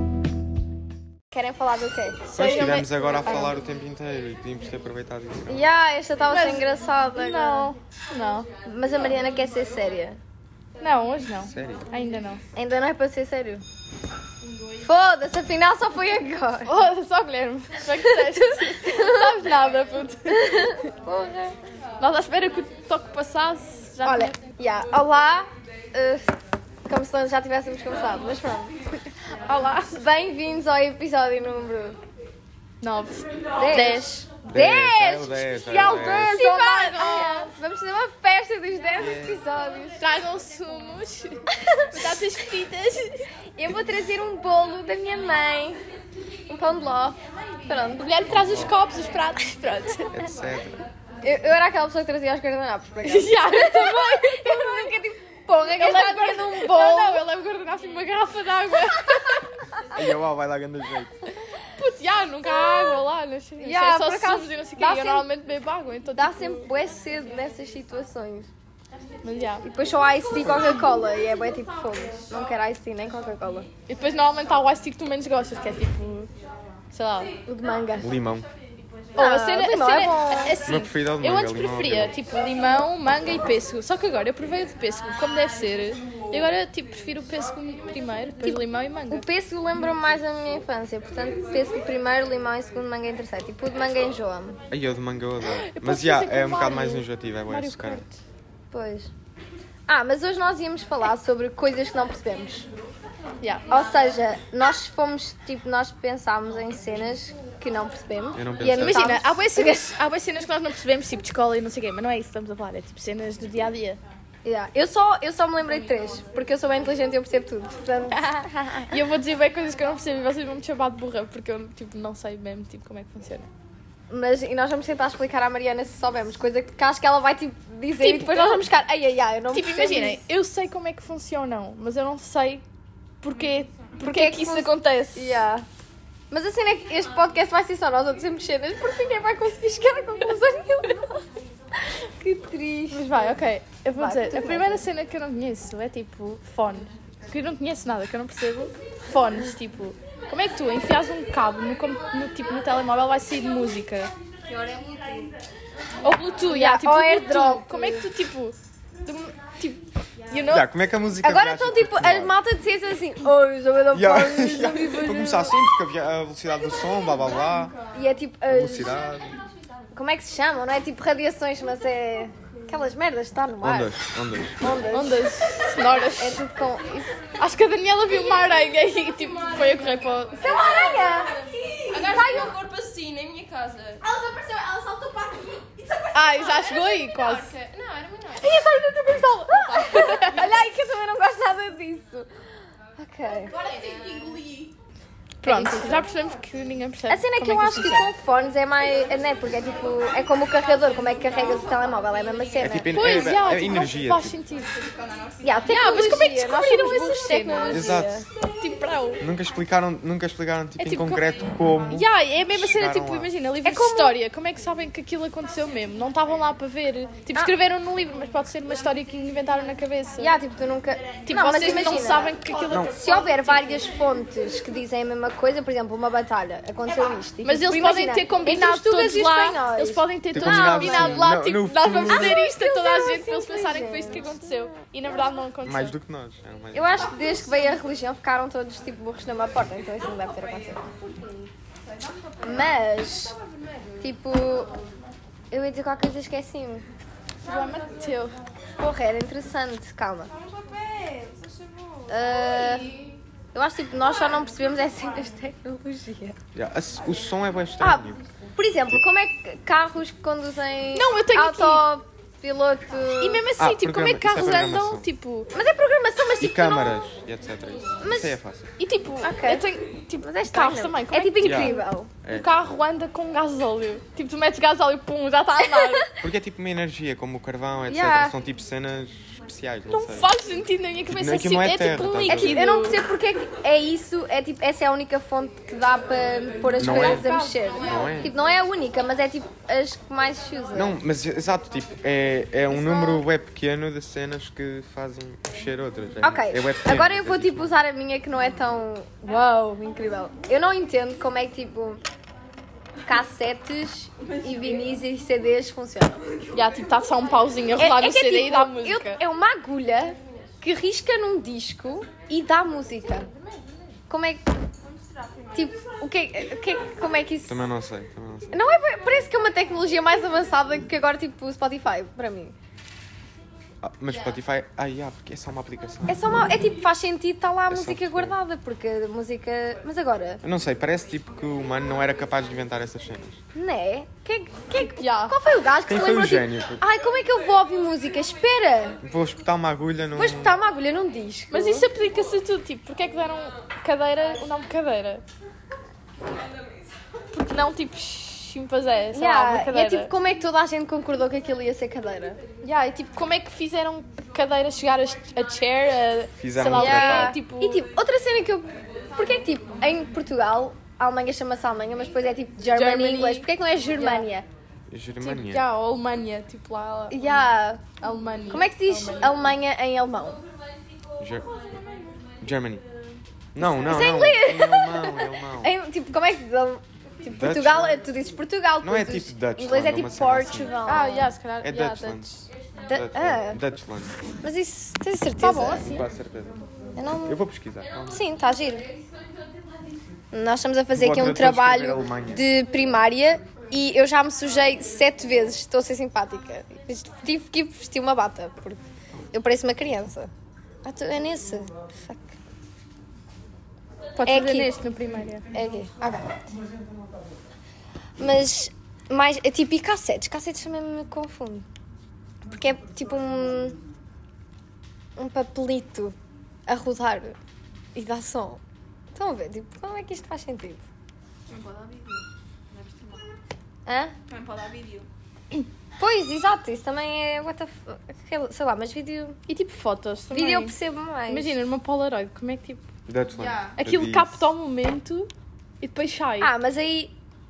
Querem falar do quê? Pois Sejam estivemos bem- agora a falar o tempo inteiro e podíamos ter aproveitado e gravar. Ya, esta estava a ser Mas- engraçada. Não, agora. não. Mas a Mariana quer ser séria. Não, hoje não. Sério? Ainda não. Ainda não é para ser sério. Foda-se, afinal só foi agora. Oh, só Guilherme. Como é que disseste? Não sabes nada, puto. Nós à espera que o toque passasse. Já Olha, ya, olá. uh, como se nós já tivéssemos começado, mas pronto. Olá. Bem-vindos ao episódio número 9. 10. Dez, é 10! o dez, Especial é o 10! dez. oh my God. Vamos fazer uma festa dos 10 episódios. Tragam sumos, batatas fritas. Eu vou trazer um bolo da minha mãe. Um pão de ló. Pronto. O Guilherme traz os copos, os pratos, pronto. Etc. Eu, eu era aquela pessoa que trazia os guardanapos para casa. Já, eu também. eu nunca tive porra Eu gastar levo dinheiro guarda- num Não, bolo. não, eu levo guardanapo e assim uma garrafa de água. E eu, ó, vai lá grande jeito. Putz, já, nunca há água lá, não sei. Já, Yeah, só por acaso, sumos e não sei o quê. dá assim- Eu sempre- normalmente bebo água, então Dá sempre bué cedo nessas situações. Mas já. E depois só há Ice Tea e Coca-Cola. E é bué tipo fome. Não quero Ice Tea nem Coca-Cola. Hum. E depois normalmente há o ice tea que tu menos gostas, que é tipo. Sei lá. O de manga. Limão. Ou a Ah, cena. A limão cena é bom. assim, Meu preferido é o de eu manga, antes limão é preferia bom. tipo limão, manga e pêssego. Só que agora eu provei o de pêssego, como deve ser. E agora tipo prefiro o pêssego primeiro, depois limão e manga. O pêssego lembra-me mais da minha infância. Portanto, pêssego primeiro, limão em segundo, manga em terceiro. Tipo, o de manga enjoa-me. Aí eu de manga eu adoro. Mas posso já, fazer é com um bocado Mario. mais enjoativo, é bom Mario açúcar. Kart. Pois. Ah, mas hoje nós íamos falar sobre coisas que não percebemos. Yeah. Ou seja, nós fomos, tipo, nós pensámos em cenas que não percebemos. Eu não E pensei. anotámos. Imagina, há boas, cenas, há bué cenas que nós não percebemos, tipo de escola e não sei o quê, mas não é isso que estamos a falar, é tipo cenas do dia a dia. Yeah. Eu, só, eu só me lembrei de três, porque eu sou bem inteligente e eu percebo tudo. Portanto, E eu vou dizer bem coisas que eu não percebo e vocês vão me chamar de burra, porque eu tipo, não sei mesmo tipo, como é que funciona. mas, e nós vamos tentar explicar à Mariana se soubermos, coisa que, que acho que ela vai tipo, dizer Tipo, e depois nós vamos ficar. Ai, ai, ai, eu não Tipo, percebo imaginem, isso." eu sei como é que funcionam, mas eu não sei porque, porque é é que que isso fun- acontece. Yeah. Mas a cena é que este podcast vai ser só nós outros sempre cenas, porque ninguém vai conseguir chegar a conclusão nenhuma. que triste. Mas vai, ok, eu vou Vai, dizer, tudo a bem. primeira cena que eu não conheço é tipo fones, que eu não conheço nada, que eu não percebo, fones, tipo, como é que tu enfias um cabo no, com- no, tipo, no telemóvel vai sair música? Ou Bluetooth, Yeah, yeah, tipo ou Bluetooth. airdrop. Como é que tu, tipo, tu- tipo, you know? Já, como é que a música Agora viaja estão por tipo Portugal? as malta de ciência assim, oi, sou eu da Já, Fone, já. sou eu da Para Fone." começar sempre, porque a via- a velocidade do som, blá blá blá, E é tipo a as. velocidade. Como é que se chamam? Não é tipo radiações, mas é. Aquelas merdas que está no ar. Ondas, ondas. Ondas. Ondas sonoras. É tipo com. Isso. Acho que a Daniela viu uma aranha e, tipo, foi a correr para o... É uma aranha! Agora vai um corpo assim na minha casa. Ela desapareceu, ela saltou para aqui e desapareceu. Ai, já chegou aí, quase. Não, era menor. E agora ainda também estava. Olha aí que eu também não gosto nada disso. Ok. Agora tenho que engolir. Pronto, já percebemos que ninguém percebe. A cena é que eu como acho isso que funciona. com fones é mais. Né? Porque é tipo. É como o carregador, como é que carregas o telemóvel, é a mesma cena. É tipo en- Pois, é- já, é tipo, energia. Não faz tipo. sentido. Yeah, Yeah, mas como é que tecnologia, nós descobriram somos burros né? essas de cenas? tecnologia. Exato. Tipo, para o... Nunca explicaram, nunca explicaram tipo, É tipo em concreto como. Yeah, é a mesma cena, Chegaram tipo, lá. imagina, livros É como- de história. Como é que sabem que aquilo aconteceu mesmo? Não estavam lá para ver. Tipo, escreveram num livro, mas pode ser uma história que inventaram na cabeça. Ah. Yeah, tipo, tu nunca. Tipo, não, mas vocês não imagina. sabem que aquilo aconteceu. Se houver várias fontes que dizem a mesma coisa, por exemplo, uma batalha, aconteceu isto. e, Mas tipo, eles podem imagina, ter combinado entre os tugas todos e os lá. espanhóis. Ah, Eles podem ter Ter todos combinado combinado assim, lá. no- Tipo, no nós vamos fundo. fazer isto a toda a eram gente para eles assim pensarem que foi isto que aconteceu. E na verdade não aconteceu. Mais do que nós. É mais... Eu acho que desde que veio a religião ficaram todos tipo burros numa porta, então isso não deve ter acontecido. Mas, tipo, eu ia dizer qualquer coisa e esqueci-me. problema teu. Porra, era interessante, calma. Vamos lá, pé, vocês chamou. Ah, eu acho que tipo, nós só não percebemos é cenas de tecnologia. Já, a- O som é bem Ah, estranho. por exemplo, como é que carros que conduzem Não, eu tenho aqui. autopiloto. E mesmo assim, Ah, tipo, como é programa- que carros isso é andam? programação. Tipo. Mas é programação, mas E tipo. tu não- câmaras, e etc. Isso Mas- Isso aí é fácil. E tipo, Ok. eu tenho. Tipo, Mas é estranho. carros também. Como É tipo Yeah. incrível. É. O carro anda com gasóleo. Tipo, tu metes gasóleo, pum, já está a andar. Porque é tipo uma energia, como o carvão, etc. Yeah. São tipo cenas especiais, não, Não sei. faz sentido na minha cabeça. não é que não é assim, terra, tipo um estás a ver? líquido. Eu não percebo porque é que é isso, é tipo, essa é a única fonte que dá para pôr as Não coisas é. a mexer. Não é. Tipo, não é a única, mas é tipo as que mais se usa. Não, mas exato, tipo, é, é um número web pequeno de cenas que fazem mexer outras. É, Ok, é bué pequeno, agora eu vou é tipo usar a minha que não é tão. Uau, incrível. Eu não entendo como é que tipo. cassetes e vinis e CDs funcionam. É, Já, tipo, está só um pauzinho a rolar no CD e dá música. eu- é uma agulha que risca num disco e dá música. Como é que. Tipo, o que, é- o que, é- como é que isso. Também não sei, também não sei. Não é, parece que é uma tecnologia mais avançada que agora, tipo, o Spotify, para mim. Ah, mas Spotify, ah, yeah, porque é só uma aplicação. É só uma, é tipo, faz sentido estar lá a É só música futebol. guardada, porque a música... Mas agora, Eu não sei, parece tipo que o humano não era capaz de inventar essas cenas. né? Que, que, que, Já. Qual foi o gajo que Quem se foi o lembrou, gênio? tipo, ai, como é que eu vou ouvir música? Espera, Vou espetar uma agulha num. vou espetar uma agulha num disco. Mas isso aplica-se a tudo, tipo, porque é que deram cadeira o nome cadeira? Porque não, tipo, chimpanzé, sei lá, uma Yeah, e cadeira. é tipo, como é que toda a gente concordou que aquilo ia ser cadeira? Yeah, e tipo, como é que fizeram cadeira chegar a, a chair, a, Fizeram sei lá, um yeah. tratado. tipo... E tipo, outra cena que eu... Porque é que tipo, em Portugal, a Alemanha chama-se Alemanha, mas depois é tipo German, Germany. English. Porquê é que não é Germânia? Tipo, Germania. yeah, ou Alemanha, tipo lá, Yeah. Alemanha. Como é que se diz Alemanha em alemão? Ger- Germany. Não, não, Isso Tipo, é não. inglês. É alemão, é alemão. Em- tipo, como é que se diz? alem- Tipo, Dutch, Portugal, não é? tu dizes Portugal, Não é tu dizes- tipo Dutchland, Inglês é uma tipo cena assim. Portugal. Ah, yeah, se calhar, É yeah, Dutchland. Da- ah, Dutchland. mas isso, tens certeza? Tá bom assim. Quase certeza. Eu não- Eu vou pesquisar. calma. Sim, está giro. Nós estamos a fazer Vou aqui um tentar escrever trabalho Alemanha. de primária e eu já me sujei sete vezes, estou a ser simpática. Tive que ir vestir uma bata, porque eu pareço uma criança. Ah, tu- é nesse? Fuck. Pode É fazer aqui. neste no primeiro. É aqui, ok. Mas, mais, é tipo, e cassetes? Cassetes também me confundo. Porque é tipo um. um papelito a rodar e dá som. Estão a ver? Tipo, como é que isto faz sentido? Também pode dar vídeo. Deves tomar. Hã? Também pode dar vídeo. Pois, exato, isso também é. What the fuck, aquele- sei lá, mas vídeo. E tipo, fotos também. Vídeo eu percebo mais. Imagina, numa Polaroid, como é que tipo... Dutchland. Yeah. Eu Aquilo disse. capta o momento e depois sai. Ah, mas aí.